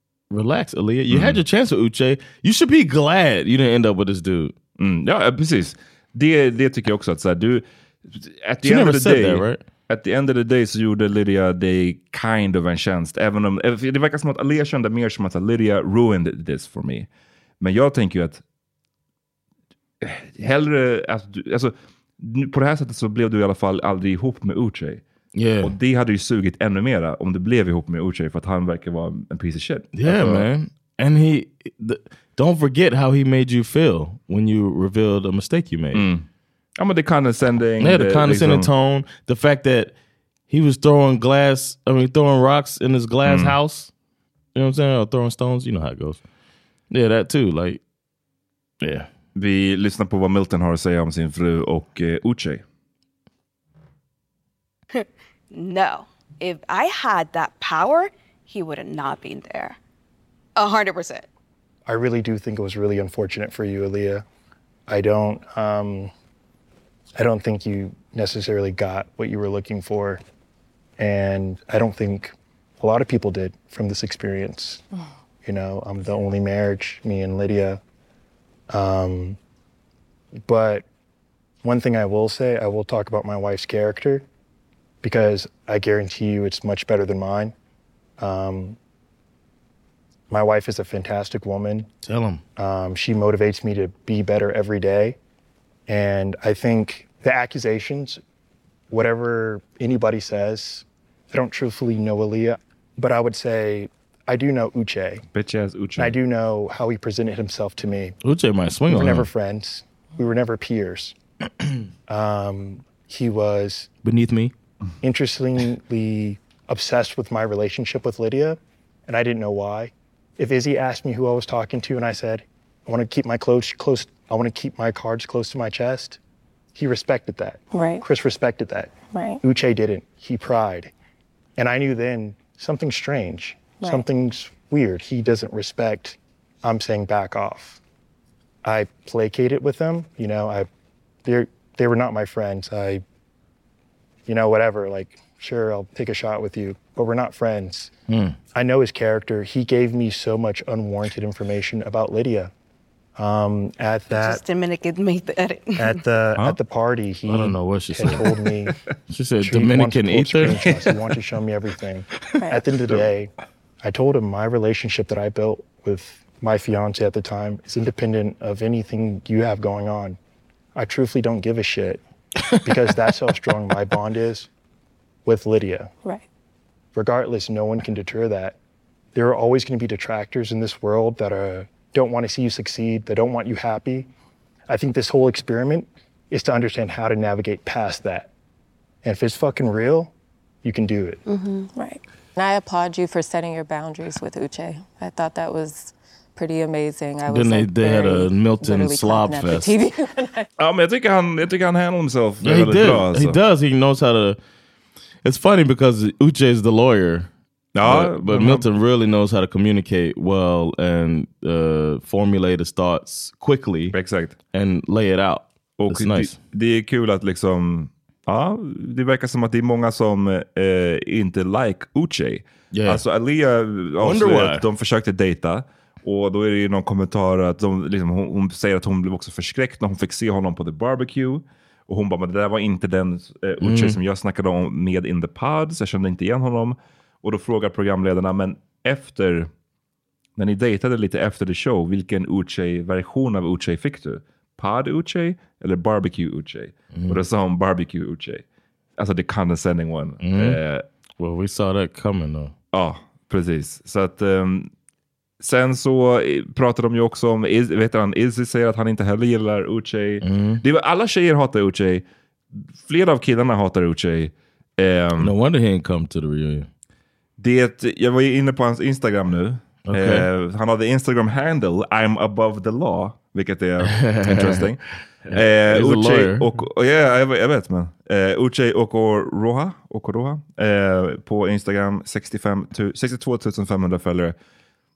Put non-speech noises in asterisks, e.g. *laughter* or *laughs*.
relax, Aaliyah. You had your chance with Uche. You should be glad you didn't end up with this dude. ja, eh, precis. Det, det tycker jag också. att så här, du, at the She end never of the said day, that, right? At the end of the day så gjorde Lydia dig kind of en tjänst. Även om, eh, det verkar som att Alia kände mer som att Lydia ruined this for me. Men jag tänker ju att eh, hellre att du, alltså, nu- på det här sättet så blev du i alla fall aldrig ihop med Uche. Yeah. Och det hade ju sugit ännu mera om du blev ihop med Uche för att han verkar vara en piece of shit. Yeah, Alltså, man. And he, th- don't forget how he made you feel when you revealed a mistake you made. I'm a the condescending. Yeah, the, the- condescending liksom- tone. The fact that he was throwing glass, I mean, throwing rocks in his glass Mm. house. You know what I'm saying? Or throwing stones. You know how it goes. Yeah, that too. Like, yeah. Vi lyssnar på vad Milton har att säga om sin fru och eh, Uche. no. If I had that power, he would have not been there. A hundred percent. I really do think it was really unfortunate for you, Aaliyah. I don't, um, I don't think you necessarily got what you were looking for, and I don't think a lot of people did from this experience. You know, I'm the only marriage, me and Lydia. Um, but one thing I will say, I will talk about my wife's character because I guarantee you it's much better than mine. Um, my wife is a fantastic woman. Tell him. Um, she motivates me to be better every day. And I think the accusations, whatever anybody says, I don't truthfully know Aaliyah, but I would say I do know Uche. Bitch ass Uche. I do know how he presented himself to me. Uche might swing we were on never him. friends. We were never peers. *clears throat* um, he was Beneath me. interestingly obsessed with my relationship with Lydia, and I didn't know why. If Izzy asked me who I was talking to, and I said, "I want to keep my close, close, I want to keep my cards close to my chest," he respected that. Right. Chris respected that. Right. Uche didn't. He pried, and I knew then something's strange. Right. Something's weird. He doesn't respect. I'm saying back off. I placated with them. You know, I they they were not my friends. I you know, whatever, like, sure, I'll take a shot with you, but we're not friends. Mm. I know his character. He gave me so much unwarranted information about Lydia. Um, at Just that, a minute, could make the edit. at the at the party, he I don't know what she had said. told me. *laughs* She said "She wants to Dominican pull up ether?" screenshots. He wanted to show *laughs* me everything. At the end of the day, I told him my relationship that I built with my fiance at the time is independent of anything you have going on. I truthfully don't give a shit because that's *laughs* how strong my bond is with Lydia. Right. Regardless, no one can deter that. There are always going to be detractors in this world that are, don't want to see you succeed, that don't want you happy. I think this whole experiment is to understand how to navigate past that. And if it's fucking real, you can do it. hmm Right. And I applaud you for setting your boundaries with Uche. I thought that was pretty amazing. I was Then they- like, they had a very Milton literally slob clapping at fest. the TV. Ja, men jag tycker han, jag tycker han handle himself Yeah, he väldigt did. bra. Alltså. He does. He knows how to. It's funny because Uche is the lawyer. Ja, but, but men- Milton really knows how to communicate well and uh, formulate his thoughts quickly. Exakt. And lay it out. Och It's nice. det, det är kul att liksom, ja, det verkar som att det är många som eh, inte like Uche. Yeah. Alltså Alia why. avslöjade att de försökte dejta. Och då är det ju någon kommentar att de, liksom, hon, hon säger att hon blev också förskräckt när hon fick se honom på the barbecue. Och hon bara, men det där var inte den eh, Uche Mm. som jag snackade om med in the pod, så jag kände inte igen honom. Och då frågar programledarna, men efter, när ni dejtade lite efter the show, vilken Uche-version av Uche fick du? Pod Uche eller Barbecue Uche? Mm. Och då sa hon Barbecue Uche. Alltså the condescending one. Mm. Eh, well, we saw that coming though. Ja, precis. Så att, ehm, sen så eh, pratar de ju också om, Iz- vet han, Izzy säger att han inte heller gillar Uche. Mm. Det var, alla tjejer hatar Uche. Flera av killarna hatar Uche. Ehm, No wonder he ain't come to the reunion. det, jag var ju inne på hans Instagram nu. Okej. Eh, han hade Instagram handle, I'm above the law, *laughs* vilket är interesting. Eh, He's a Uche lawyer. och, och, ja, jag, jag vet men. Eh, Uche Okoroha, Okoroha eh, på Instagram, 65, tu- 62 500 följare.